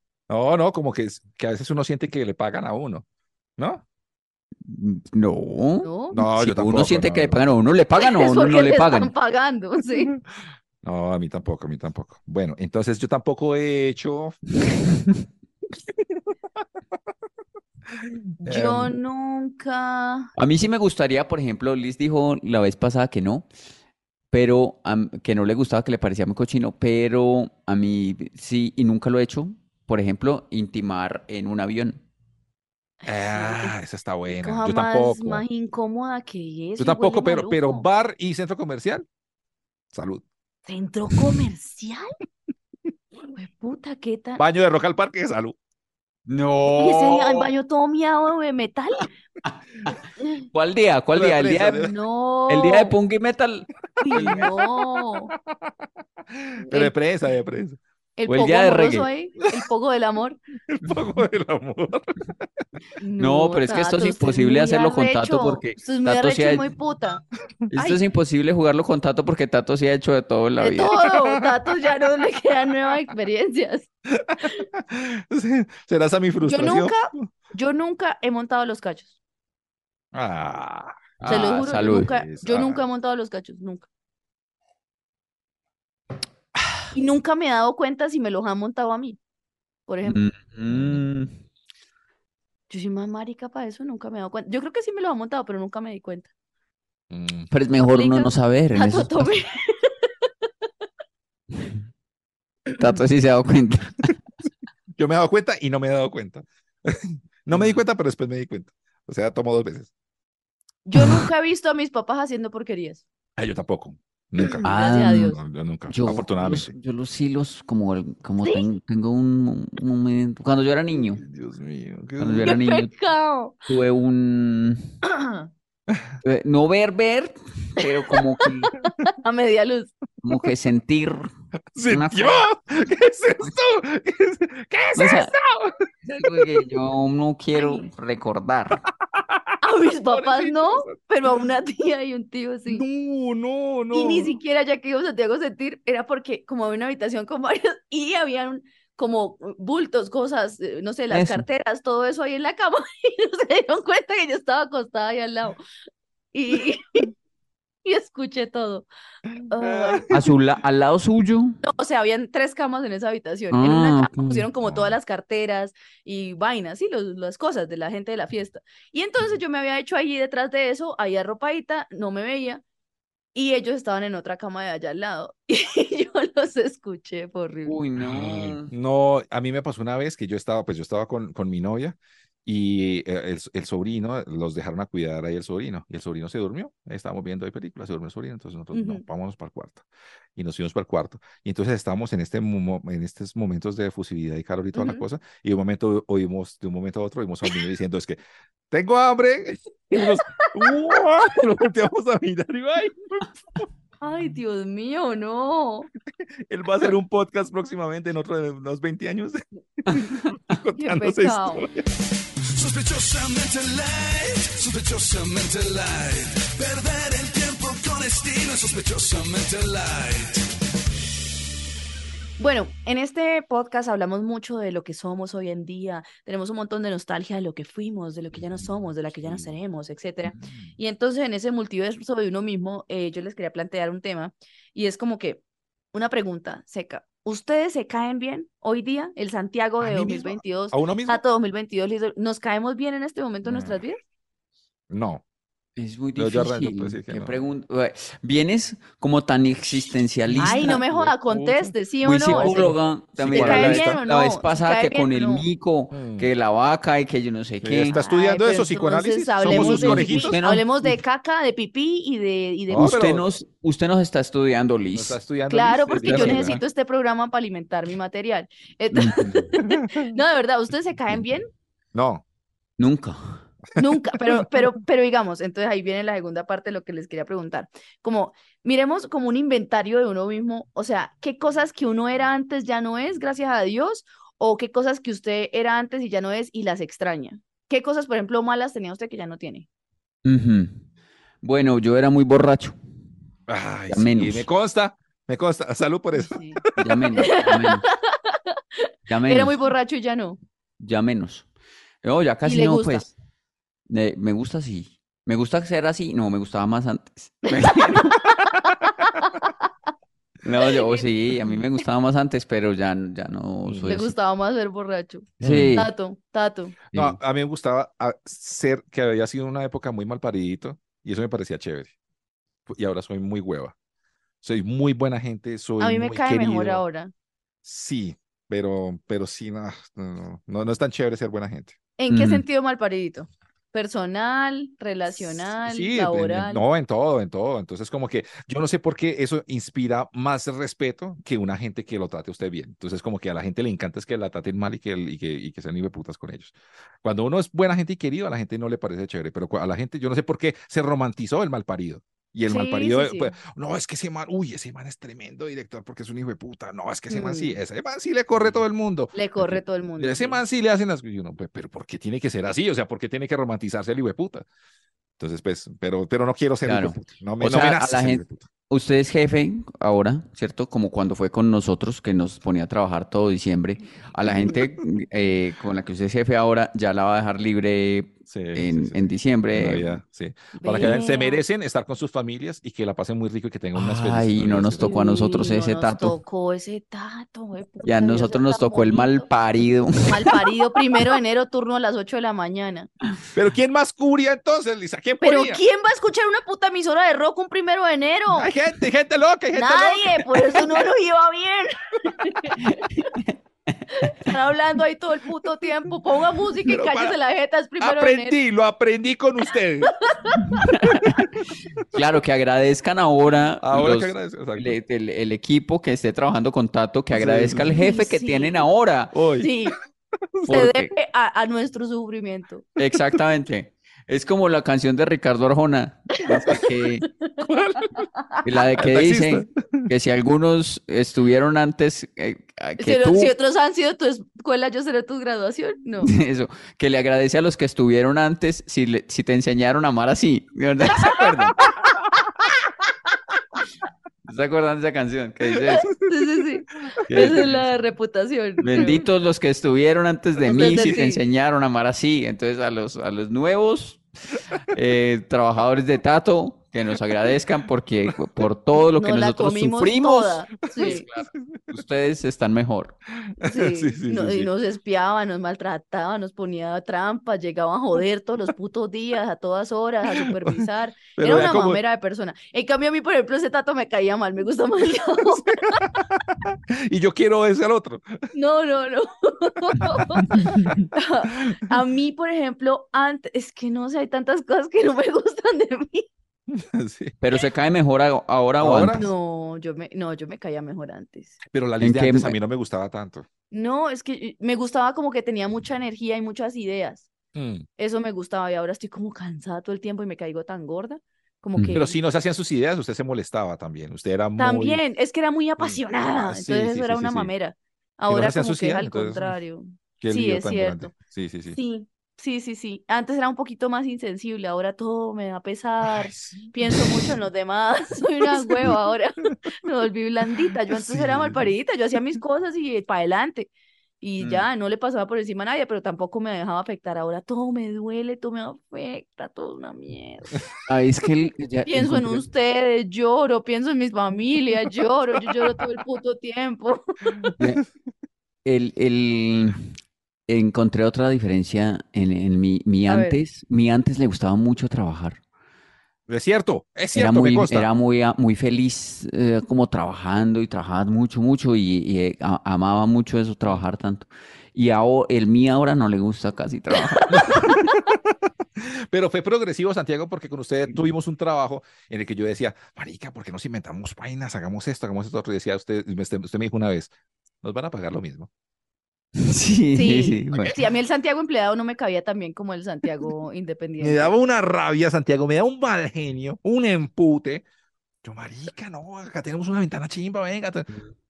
No, no, como que, es- que a veces uno siente que le pagan a uno, ¿no? No. ¿No? No, Si yo uno tampoco, siente no, que le no. pagan a uno, le pagan o a Es uno porque Ah, no le le pagan. están pagando, sí. No, a mí tampoco, a mí tampoco. Bueno, entonces yo tampoco he hecho. Yo Eh, em, nunca. A mí sí me gustaría, por ejemplo, Liz dijo la vez pasada que no, pero am- que no le gustaba, que le parecía muy cochino, pero a mí sí, y nunca lo he hecho, por ejemplo, intimar en un avión. ah, esa está Qué buena. cosa Yo más, tampoco. más incómoda que eso Yo y huele tampoco, pero, pero maluco. bar y centro comercial. Salud. ¿Centro comercial? Pues puta, ¿qué tal? Baño de Rock al Parque, salud. ¿Y ese No. baño todo miado de metal? ¿Cuál día? ¿Cuál Lo de día? El día fresa, de, No. el día de punk y metal Uy, no. Pero de El, prensa, de prensa. el o el pogo día de amoroso reggae. ahí, el pogo del amor. El poco del amor. No, No, pero es que esto es Tato, usted imposible muy hacerlo con Tato arrecho. porque Usted es muy Tato sí arrecho y ha- muy puta. Esto Ay. es imposible jugarlo con Tato porque Tato sí ha hecho de todo en la De vida. todo, Tato ya no le quedan nuevas experiencias. Sí, Será esa mi Yo frustración. nunca, yo nunca he montado los cachos. Ah, Se lo Ah, juro, yo salud. nunca, yo Ah. nunca he montado los cachos, nunca. Y nunca me he dado cuenta si me los han montado a mí, por ejemplo. Mm, Yo soy más marica para eso, nunca me he dado cuenta. Yo creo que sí me los han montado, pero nunca me di cuenta. Ah, mm, pero es mejor uno Aplica- no saber en Tato, esos tome. casos. Tato sí se ha dado cuenta. Yo me he dado cuenta y no me he dado cuenta. No me di cuenta, pero después me di cuenta. O sea, tomo dos veces. Yo nunca he visto a mis papás haciendo porquerías. Ah, yo tampoco. Nunca. Gracias a Ah, Dios. No, yo nunca. Yo los, Afortunadamente. yo los hilos como, el- como ¿Sí? ten- tengo un, un momento. Cuando yo era niño, Dios mío. qué Cuando yo ¡Qué era niño, pecado! tuve un. tuve- No ver, ver, pero como que, A media luz. como que sentir. ¡Sí, Una Dios! ¿Qué es esto? ¿Qué es, qué es O sea, esto? es algo que yo no quiero recordar. A mis papás no, Pobrecitos. pero a una tía y un tío sí. No, no, no. Y ni siquiera ya que iba a Santiago sentir, era porque como había una habitación con varios y habían como bultos, cosas, eh, no sé, las Eso. carteras, todo eso ahí en la cama y no se dieron cuenta que yo estaba acostada ahí al lado. Y, y escuché todo. Ay, A su la- al lado suyo. no, o sea, habían tres camas en esa habitación. En una Ah, cama ok. pusieron como todas Ah. las carteras y vainas, y los- las cosas de la gente de la fiesta. Y entonces yo me había hecho allí detrás de eso, ahí arropadita, no me veía, y ellos estaban en otra cama de allá al lado. Y yo los escuché, fue horrible. Uy, Ay, no. No, a mí me pasó una vez que yo estaba, pues yo estaba con, con mi novia y eh, el, el sobrino, los dejaron a cuidar ahí el sobrino, y el sobrino se durmió, ahí estábamos viendo ahí películas, se durmió el sobrino, entonces nosotros, no, Ujú. vámonos para el cuarto, y nos fuimos para el cuarto, y entonces estábamos en, este, mo- en estos momentos de efusividad y calor y toda la Ujú. cosa, y de un momento oímos, de un momento a otro, oímos a un niño diciendo, es que, tengo hambre, y nos, ¡Uah! y nos volteamos a mirar, y ¡ay! Ay, Dios mío, no. Él va a hacer un podcast próximamente en otro de unos 20 años. contando esa pecado. historia. Sospechosamente light, sospechosamente light. Perder el tiempo con estilo, es sospechosamente light. Bueno, en este podcast hablamos mucho de lo que somos hoy en día, tenemos un montón de nostalgia de lo que fuimos, de lo que ya no somos, de la que ya no Sí. seremos, etcétera. Y entonces en ese multiverso de uno mismo, eh, yo les quería plantear un tema y es como que una pregunta seca. ¿Ustedes se caen bien hoy día, el Santiago ¿A de mí mismo? 2022, ¿A uno mismo? Tato 2022, Lizo- ¿nos caemos bien en este momento en No. nuestras vidas? No. Es muy No, yo arranco, pues, difícil. sí que Qué no. pregunta. Vienes como tan existencialista. Ay, no me hijo de puta. joda, conteste, ¿sí o Muy no? Este, ¿Se- psicóloga también. ¿Se cae la, vez- bien o la vez no? ¿Se pasada cae que bien con o el no? mico, Mm. que la vaca y que yo no sé Sí, qué. Está estudiando Ay, eso, pero psicoanálisis. entonces Somos hablemos sus de conejitos. Ah, Usted no- Hablemos de caca, de pipí y de, y de No, usted, pero- nos, usted nos está estudiando, No está Liz. estudiando. Claro, Liz, porque de yo verdad. necesito este programa para alimentar mi material. Entonces, no, de verdad, ¿ustedes se caen bien? No. Nunca. Nunca, pero, pero, pero digamos, entonces ahí viene la segunda parte de lo que les quería preguntar. Como, miremos como un inventario de uno mismo, o sea, ¿qué cosas que uno era antes ya no es, gracias a Dios? ¿O qué cosas que usted era antes y ya no es y las extraña? ¿Qué cosas, por ejemplo, malas tenía usted que ya no tiene? Ujú. Bueno, yo era muy borracho. Ay, Ya sí, menos. me consta. Me consta. Salud por eso. Sí. Ya menos. Ya menos. Ya Era muy menos. borracho y ya no. Ya menos. No, ya casi le no, gusta? pues. Eh, me gusta así. Me gusta ser así. No, me gustaba más antes. No, yo sí, a mí me gustaba más antes, pero ya, ya no soy Le así. gustaba más ser borracho. pues. Sí, Tato, tato. sí. No, a mí me gustaba ah, ser que había sido una época muy mal paridito y eso me parecía chévere. Y ahora soy muy hueva. Soy muy buena gente, soy A mí me muy cae querido. mejor ahora. Sí, pero, pero sí, no, no, no, no, no es tan chévere ser buena gente. ¿En qué Ujú. sentido malparidito? Personal, relacional, Sí, en- en- laboral. no, en todo, en todo. Entonces, como que yo no sé por qué eso inspira más respeto que una gente que lo trate a usted bien. Entonces, como que a la gente le encanta es que la traten mal y que, y que, y que sean putas con ellos. Cuando uno es buena gente y querido, a la gente no le parece chévere, pero cu- a la gente, yo no sé por qué se romantizó el malparido. Y el Sí, malparido, sí, eh, sí. pues, no, es que ese man, uy, ese man es tremendo director porque es un hijo de puta. No, es que ese man sí, Mm. ese man sí le corre todo el mundo. Le corre todo el mundo. Mira, ese sí. man sí le hacen las... Y uno, "Pe- pero ¿por qué tiene que ser así? O sea, ¿por qué tiene que romantizarse el hijueputa? Entonces, pues, pero, pero no quiero ser Claro. hijueputa. No me, O no me sea, a nace la ser gente- hijueputa. Usted es jefe ahora, ¿cierto? Como cuando fue con nosotros, que nos ponía a trabajar todo diciembre. A la gente eh, con la que usted es jefe ahora, ya la va a dejar libre Sí, sí, en, sí. en En diciembre. Navidad, sí. Para que vean, se Vea. merecen estar con sus familias y que la pasen muy rico y que tengan unas felices Ay, no Navidades. nos Sí, tocó a nosotros Uy, no ese nos tato. tocó ese tato, güey, Y a puta, debió ser nosotros nos tan tocó el mal bonito. parido. Mal parido, primero de enero, turno a las 8 de la mañana. Pero ¿quién más curia entonces, Lisa? ¿Quién Pero ponía? ¿quién va a escuchar una puta emisora de rock un primero de enero? Hay gente, gente loca, hay gente loca. Nadie, por eso no nos iba bien. Están hablando ahí todo el puto tiempo. Ponga música y Pero cállese para- la jeta, es primero de enero. Aprendí, lo aprendí con ustedes. Claro, que agradezcan ahora, Ahora los- que agradezco. exacto. el, el- el equipo que esté trabajando con Tato, que Sí, agradezca al sí. jefe Sí, que sí. tienen ahora. Hoy. Sí, se porque- debe a, a nuestro sufrimiento. Exactamente. Es como la canción de Ricardo Arjona, la que, la de que El taxista. dicen que si algunos estuvieron antes eh, a- Si, que tú, si otros han sido tu escuela, yo seré tu graduación. No. eso, que le agradece a los que estuvieron antes si, le- si te enseñaron a amar así. ¿De verdad se acuerdan? ¿Se acuerdan de esa canción? Que dice eso? Sí, sí, sí. Que- Esa es la reputación. Benditos los que estuvieron antes de Antes mí, de si ti. te enseñaron a amar así. Entonces, a los, a los nuevos eh, trabajadores de Tato, que nos agradezcan porque por todo lo que Nos la nosotros comimos sufrimos, toda. pues, Sí, claro, ustedes están mejor. sí. Sí, sí, No- sí, y sí. nos espiaba, nos maltrataba, nos ponía trampas, llegaba a joder todos los putos días, a todas horas, a supervisar. Pero Era vea una cómo- mamera de persona. En cambio, a mí, por ejemplo, ese tato me caía mal, me gusta más. el otro. Y yo quiero ese al otro. No, no, no. A mí, por ejemplo, antes, es que no sé, hay tantas cosas que no me gustan de mí. Sí. Pero se cae mejor a- ahora o ¿Ahora? antes. No, yo me, no, yo me caía mejor antes. Pero la ¿En lista qué antes mo- a mí no me gustaba tanto. No, es que me gustaba como que tenía mucha energía y muchas ideas. Mm. Eso me gustaba y ahora estoy como cansada todo el tiempo y me caigo tan gorda. Como Ujú. que Mm, Pero si no se hacían sus ideas, usted se molestaba también. Usted era muy... también, es que era muy apasionada, Ah, sí, entonces sí, eso sí, era sí, una sí. mamera. no Ahora se hacían como sus que es ideas, al entonces, uf. contrario. Qué Sí, lío es tan grande. cierto. Sí, sí, sí. Sí, sí, sí, sí. Antes era un poquito más insensible, ahora todo me da Ay, pesar. sí. Pienso mucho en los demás, soy una hueva ahora. Me volví blandita. Yo antes Sí, era sí, malparidita, yo hacía mis cosas y para adelante. Y Mm. ya, no le pasaba por encima a nadie, pero tampoco me dejaba afectar. Ahora todo me duele, todo me afecta, todo es una mierda. Ah, es que el- Eh, ya Pienso en encontré- ustedes, lloro, pienso en mis familias, lloro, yo lloro todo el puto tiempo. el- el- encontré otra diferencia en, en mi, mi A ver. antes. Mi antes le gustaba mucho trabajar. Es cierto, es Era cierto, me muy, consta. era muy, a- muy feliz eh, como trabajando y trabajaba mucho, mucho y, y, eh, a- amaba mucho eso, trabajar tanto. Y ahora, el mí ahora no le gusta casi trabajar. Pero fue progresivo, Santiago, porque con usted tuvimos un trabajo en el que yo decía, marica, ¿por qué nos inventamos vainas? Hagamos esto, hagamos esto. otro". Y decía, usted, me- usted usted me dijo una vez, nos van a pagar lo mismo. Sí, Sí, bueno. Sí, a mí el Santiago empleado no me cabía tan bien como el Santiago Me independiente. daba una rabia, Santiago, me daba un mal genio, un empute. Yo, marica, no, acá tenemos una ventana chimba, venga, te-